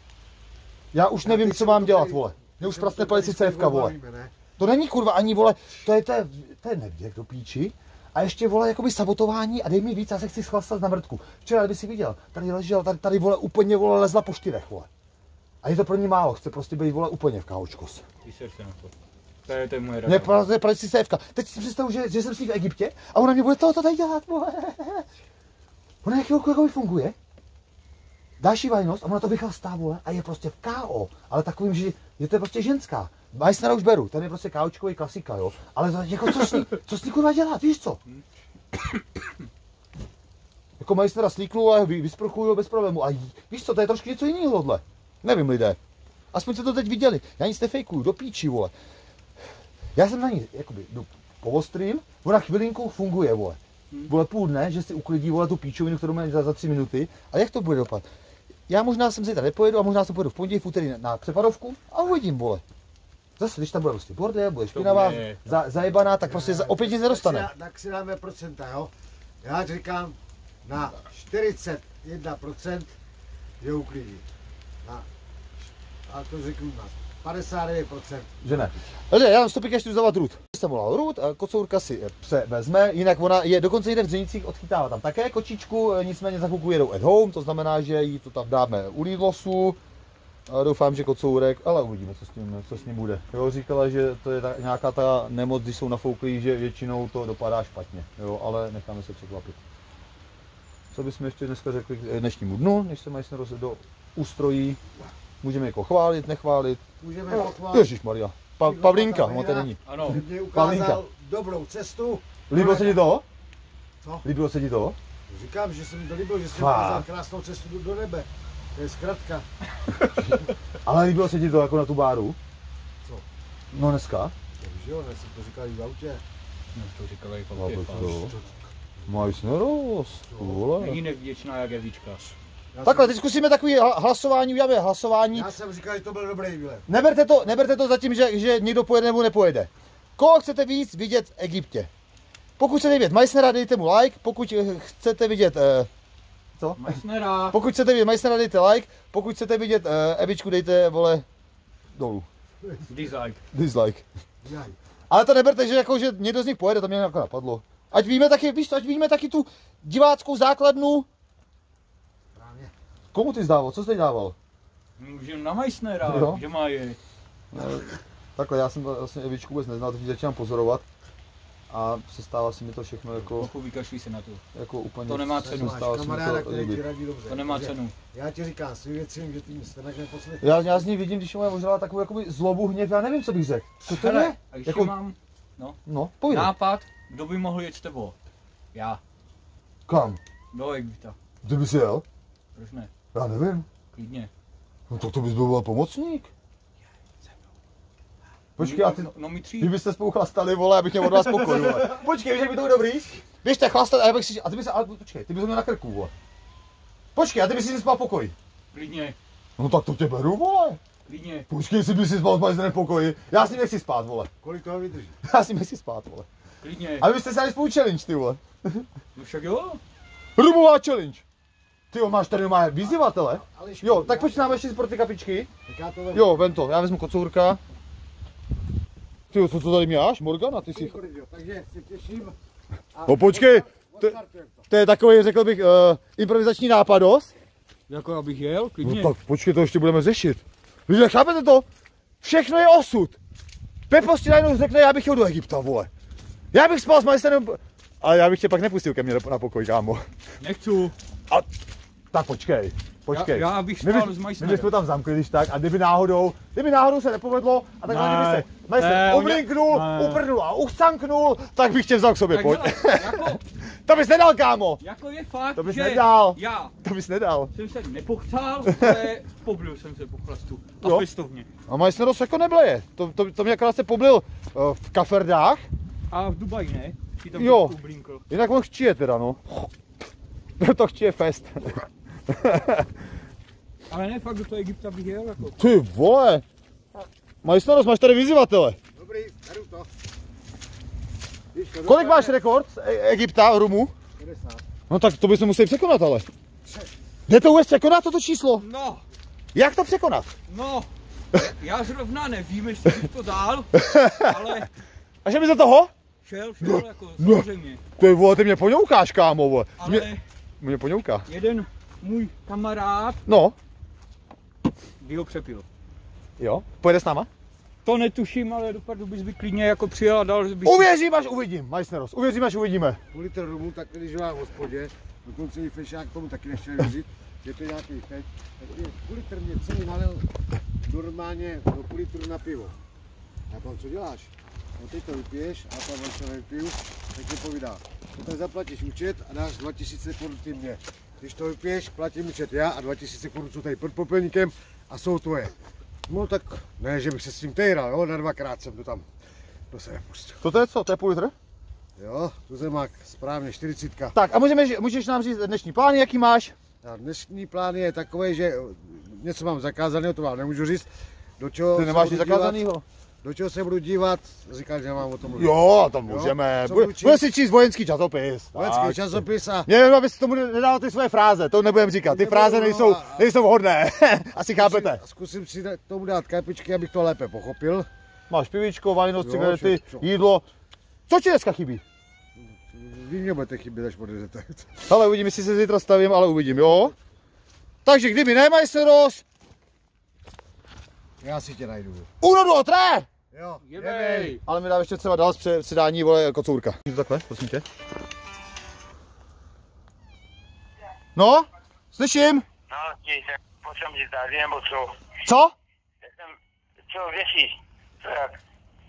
Já už nevím, co mám dělat, vole. Mě už pracne palici cévka, vole. To není kurva ani vole, to je, to je, to je nevděk do píči. A ještě vole jakoby sabotování a dej mi víc, já se chci schlastat na mrtku. Včera, kdyby si viděl, tady ležel, tady, tady vole úplně vole lezla po čtyřech vole. A je to pro ní málo, chce prostě být vole úplně v káočkos. Vyser se na to. To je, to je moje Ne, to je. Teď si představu, že, že jsem s ní v Egyptě a ona mě bude tohoto tady dělat, vole. Ona jak chvilku jakoby funguje. Dáš jí vajnost a ona to vychlastá, vole, a je prostě v KO. Ale takovým, že je to prostě ženská. Majsnera už beru, ten je prostě káočkový klasika, jo. Ale jako co s ní, co s ní kurva dělat, víš co? Jako majstera slíknu a vy, vysprchuju bez problému. A víš co, to je trošku něco jiného, tohle. Nevím, lidé. Aspoň jste to teď viděli. Já nic nefejkuju, do píči, vole. Já jsem na ní, jakoby, jdu povostrým, ona chvilinku funguje, vole. Vole půl dne, že si uklidí, vole, tu píčovinu, kterou má za, za tři minuty. A jak to bude dopad? Já možná jsem zítra nepojedu a možná se pojedu v pondělí, v úterý na, na přepadovku a uvidím, vole. Zase, když tam bude prostě bordel, bude špinavá, bude. za, zajebaná, tak prostě za, opět nic nedostane. Tak si, tak si dáme procenta, jo. Já říkám na 41%, že uklidí. Na, a to řeknu na 59%. Že ne. Lidé, já mám stopik ještě zavolat Ruth. Jsem volal Ruth, a kocourka si se vezme, jinak ona je dokonce jde v Dřenicích, odchytává tam také kočičku, e, nicméně za chvilku jedou at home, to znamená, že jí to tam dáme u Lidlosu. A doufám, že kocourek, ale uvidíme, co s tím, co s ním bude. Jo, říkala, že to je ta, nějaká ta nemoc, když jsou nafouklí, že většinou to dopadá špatně, jo, ale necháme se překvapit. Co bychom ještě dneska řekli k dnešnímu dnu, než se mají do ústrojí, můžeme jako chválit, nechválit, Můžeme pochválit. Ježíš Maria. Pa, Pavlínka, on to není. Ano. Mě Pavlínka. ukázal dobrou cestu. Líbilo se ti to? Co? Líbilo se ti to? Říkám, že se mi to líbilo, že jsem ukázal krásnou cestu do, do nebe. To je zkratka. Ale líbilo se ti to jako na tu báru? Co? No dneska? Takže jo, já jsem to říkal i v autě. No, to říkali No, falky, to falky. co? Máš snerost, vole. Není nevděčná jak jazyčka. Já Takhle, jsem, teď zkusíme takový hla- hlasování, uděláme hlasování. já jsem říkal, že to byl dobrý výlet. Neberte to, neberte to zatím, že, že někdo pojede nebo nepojede. Koho chcete víc vidět v Egyptě? Pokud chcete vidět Meissnera, dejte mu like, pokud eh, chcete vidět, eh, co? Meissnera. Pokud chcete vidět Meissnera, dejte like, pokud chcete vidět eh, Evičku, dejte, vole, dolů, Dislike. dislike. Ale to neberte, že jako, že někdo z nich pojede, to mě jako napadlo. Ať víme taky, víš co, ať víme taky tu diváckou základnu. Právě. Komu ty jsi dával? Co jsi teď dával? Můžeme na Meissnera, Jo. že má je. Takhle, já jsem vlastně Evičku vůbec neznal, teď začínám pozorovat. A přestává se mi to všechno jako, Trochu vykašli se na to. jako úplně... To nemá cenu. mi kamaráda, to který ti radí dobře. To nemá Takže cenu. Já ti říkám svým věcím, že ty mi stejně neposlech. Já, já z ní vidím, když má možná takovou jakoby zlobu, hněv, já nevím, co bych řekl. Co to Hele, je? a ještě Jako- mám No, pojď. nápad, kdo by mohl jet s tebou. Já. Kam? Do Egypta. Ty bys jel? Proč ne? Já nevím. Klidně. No to, to bys byl pomocník. Počkej, a ty, No, no my tří. Vy byste spolu chlastali, vole, abych měl od vás pokoj, vole. Počkej, víš, jak by to bylo dobrý? Běžte chlastat, a já bych si, a ty bys, ale počkej, ty bys měl na krku, vole. Počkej, a ty bys si spal pokoj. Klidně. No tak to tě beru, vole. Klidně. Počkej, si bys si spal v pokoji. Já s ním nechci spát, vole. Kolik toho vydrží? Já s ním nechci spát, vole. Klidně. A vy byste se dali spolu challenge, ty vole. No však jo. Rumová challenge. Ty jo, máš tady má vyzývatele. Jo, tak počítáme ještě pro ty kapičky. Jo, vem to, já vezmu kocourka. Ty co to tady máš, Morgana, ty si... Kolik, jo. Takže se těším. A No počkej, to- je takový, řekl bych, uh, improvizační nápadost. Jako abych jel, klidně. No tak počkej, to ještě budeme řešit. Víš, chápete to? Všechno je osud. Pepo si najednou řekne, já bych jel do Egypta, vole. Já bych spal s majstrem, ale já bych tě pak nepustil ke mně na- na pokoj, kámo. Nechci. Tak počkej, počkej. Já, já bych my, bys, my bychom tam zamkli, když tak, a kdyby náhodou, kdyby náhodou se nepovedlo, a tak kdyby se oni- ublinknul, ne. uprdnul a uchcanknul, tak bych tě vzal k sobě, Tak pojď. hele, jako, to bys nedal, kámo. jako je fakt, To bys že nedal. já To bys nedal. jsem se nepochcál, ale poblil jsem se po chlastu. A Jo. pěstovně. A majster jako nebleje. To, to, to mě akorát se poblil uh, v kaferdách, A v Dubaji ne? Tam Jo. Jinak on chčije teda, no. to chčije fest. Ale ne, fakt do toho Egypta bych jel, jako. Ty vole. Majstarost, máš tady vyzývatele. Dobrý, beru to. Víš, to Kolik máš rekord z E- Egypta, Rumu? 60. No tak to bychom museli překonat, ale. Jde to vůbec překonat toto číslo? No, Jak to překonat? no. Já zrovna nevím, jestli bych to dál, ale A že mi za toho? šel, šel, jako no. samozřejmě. Ty vole, ty mě poňoukáš, kámo, vole. Mě, Ale mě poňouká. jeden můj kamarád No, by ho přepil. jo. Pojede s náma? To netuším, ale do Pardubis by klidně jako přijel a dal by si... Uvěřím, až uvidím, Majsneros. Uvěřím, až uvidíme. Půl litr rumu, tak když mám v hospodě, dokonce i fešák tomu taky nechtěl věřit, že to je nějaký feš, tak je půl litr mě celý nalil normálně do půl litru na pivo. Já pan, co děláš? No ty to vypiješ a tam on se vypiju, tak mi povídá, no tak zaplatíš účet a dáš 2000 korun ty mě. Když to vypiješ, platím účet já a 2000 korun jsou tady pod popelníkem a jsou tvoje. No tak, ne, že bych se s tím tejral, jo, na dvakrát jsem to tam, to se nepustil. To je co? To je půl litr? Jo, tu zemák, správně, 40. Tak a můžeme, můžeš nám říct dnešní plán, jaký máš? A dnešní plán je takový, že něco mám zakázaného, to vám nemůžu říct. Do čeho, Ty nemáš nic zakázanýho? Do čeho se budu dívat, říkal, že mám o tom mluvit. Jo, to můžeme. Co Bude, bude si číst vojenský časopis. Vojenský Tak. časopis a Mě jenom, abys tomu nedal ty své fráze, to nebudem říkat. Ty Nebudu, fráze nejsou, a- nejsou vhodné. Asi chápete. zkusím si tomu dát kapičky, abych to lépe pochopil. Máš pivíčko, valino, Jo, cigarety, jídlo. Co ti dneska chybí? Vy mě budete chybět, až odjedete. Hele, uvidím, jestli se zítra stavím, ale uvidím, jo? Takže kdyby nemají se roz, Já si tě najdu. úrodu otré! Jo, Jebej! Ale mi dá ještě třeba dál z pře- předání, vole, kocourka. Takhle, prosím tě. No, slyším. No, ti se ti tady, nebo co? Co? Jsem, co, řešíš? Co jak?